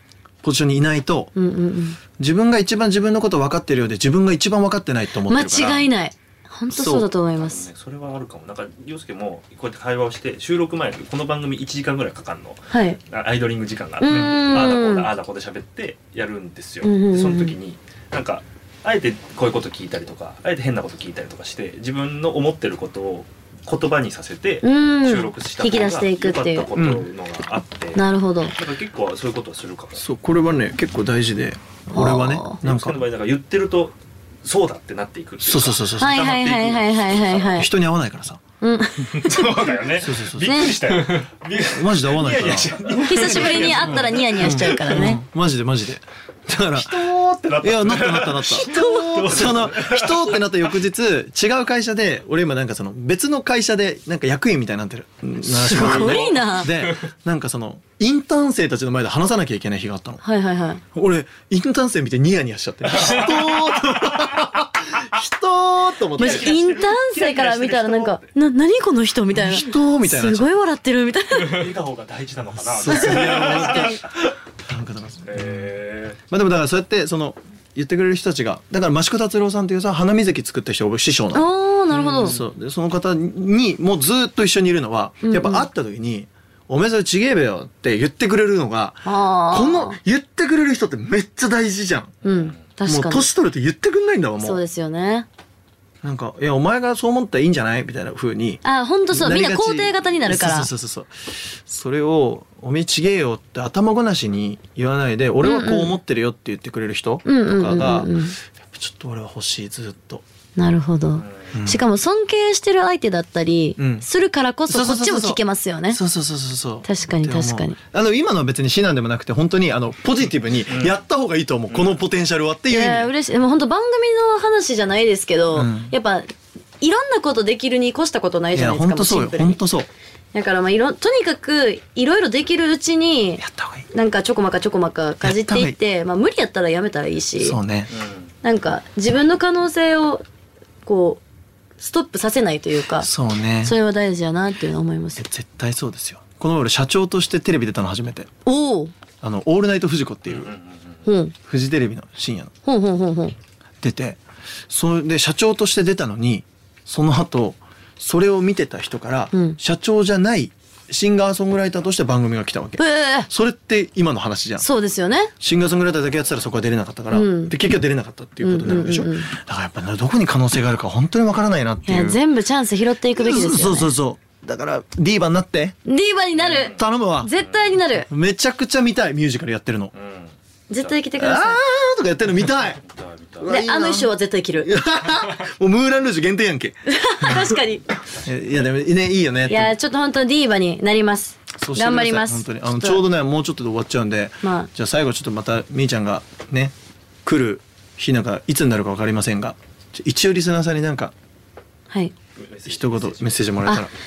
ポジションにいないと、うんうん自分が一番自分のこと分かってるようで自分が一番分かってないと思うっん。間てるから違いない。本当そうだと思いますね。それはあるかもなんか凌介もこうやって会話をして収録前この番組1時間ぐらいかかんのはい。あアイドリング時間があっうてーんああだこうだああだこうだ喋ってやるんですようんうんうんでその時になんかあえてこういうこと聞いたりとかあえて変なこと聞いたりとかして自分の思ってることを言葉にさせてうん収録した方引き出してがいくっ良かっていうたことのがあってなんなるほど。か結構そういうことはするかもそうこれはね結構大事で俺はねあーななんんかかの場合だから言ってるとそうだってなっていくっていそうそううそうそう、はいはいはいはいはいはいはい。人に合わないからさうん、かそうだよねそうそうそうびっくりしたよびっマジで合わないからいやいや知ら久しぶりに会ったらニヤニヤしちゃうからね。マジでマジでだからってなっいたやなったなったなったその人ってなった翌日違う会社で俺今なんかその別の会社でなんか役員みたいになってるすすごいな。でなんかそのインターン生たちの前で話さなきゃいけない日があったのはいはいはい。俺インターン生見てニヤニヤしちゃ って人ーと人ーと思ってマジインターン生から見たらなんか、な、何この人みたいな。人みたいなすごい笑ってるみたいな。笑顔が大事なのかなそうそういやもう本当になんかだからえまあでもだからそうやってその言ってくれる人たちがだから益子達郎さんっていうさ花水木作った人が師匠なのああ、なるほど。そうでその方にもうずっと一緒にいるのは、やっぱ会った時に「おめえそれちげえべよ」って言ってくれるのがああ。この、言ってくれる人ってめっちゃ大事じゃんうん、確もかうに。年取ると言ってくんないんだわもそううですよね。なんか「いやお前がそう思ったらいいんじゃない?」みたいな風にあ、本当そう、みんなりがち肯定型になるから。そうそうそうそうそれを「おめえちげえよ」って頭ごなしに言わないで「俺はこう思ってるよ」って言ってくれる人とうんうんかがうんうんうんやっぱちょっと俺は欲しいずっと。なるほど。しかも尊敬してる相手だったりうんするからこそこそうっそうちそもうそう聞けますよね。そうそうそうそうそう確かにって思う確かにあの今のは別に指南でもなくて本当にあのポジティブにやった方がいいと思う、このポテンシャルはっていう意い味やで嬉しい。でも本当番組の話じゃないですけど、うんやっぱいろんなことできるに越したことないいじゃやないですか。本当そうもよシンプルに本当そうだからまあいろとにかくいろいろできるうちにやった方がいいなんかちょこまかちょこまかかじっていってまあ無理やったらやめたらいいし、そうねなんか自分の可能性をこうストップさせないというか、そうねそれは大事やなっていうのは思いますえ。絶対そうですよこの前俺社長としてテレビ出たの初めておお、あの「オールナイトフジコ」っていうほんフジテレビの深夜のほんほんほんほん。出てそれで社長として出たのにその後それを見てた人から、うん社長じゃないシンガーソングライターとして番組が来たわけええそれって今の話じゃんそうですよね。シンガーソングライターだけやってたらそこは出れなかったから、うんで結局は出れなかったっていうことになるわけでしょ、うんうんうんうんだからやっぱねどこに可能性があるか本当にわからないなっていいうや全部チャンス拾っていくべきですよね。そうそうそうだからディーバになってディーバになる頼むわ絶対になるめちゃくちゃ見たいミュージカルやってるのうん絶対来てくだあさーとかやってるの見 たい見たい見たいーいわいいでなあの衣装は絶対着る もうムーランルージュ限定やんけ 確かに いやでもねいいよねいやーちょっと本当ディーバになりますそうしてください頑張ります本当にあのちちょょっうとどねもうちょっとで終わっちゃうんで、まあじゃあ最後ちょっとまたみーちゃんがね来る日なんかいつになるか分かりませんがちょ一応リスナーさんになんかはい一言メッセージもらえたら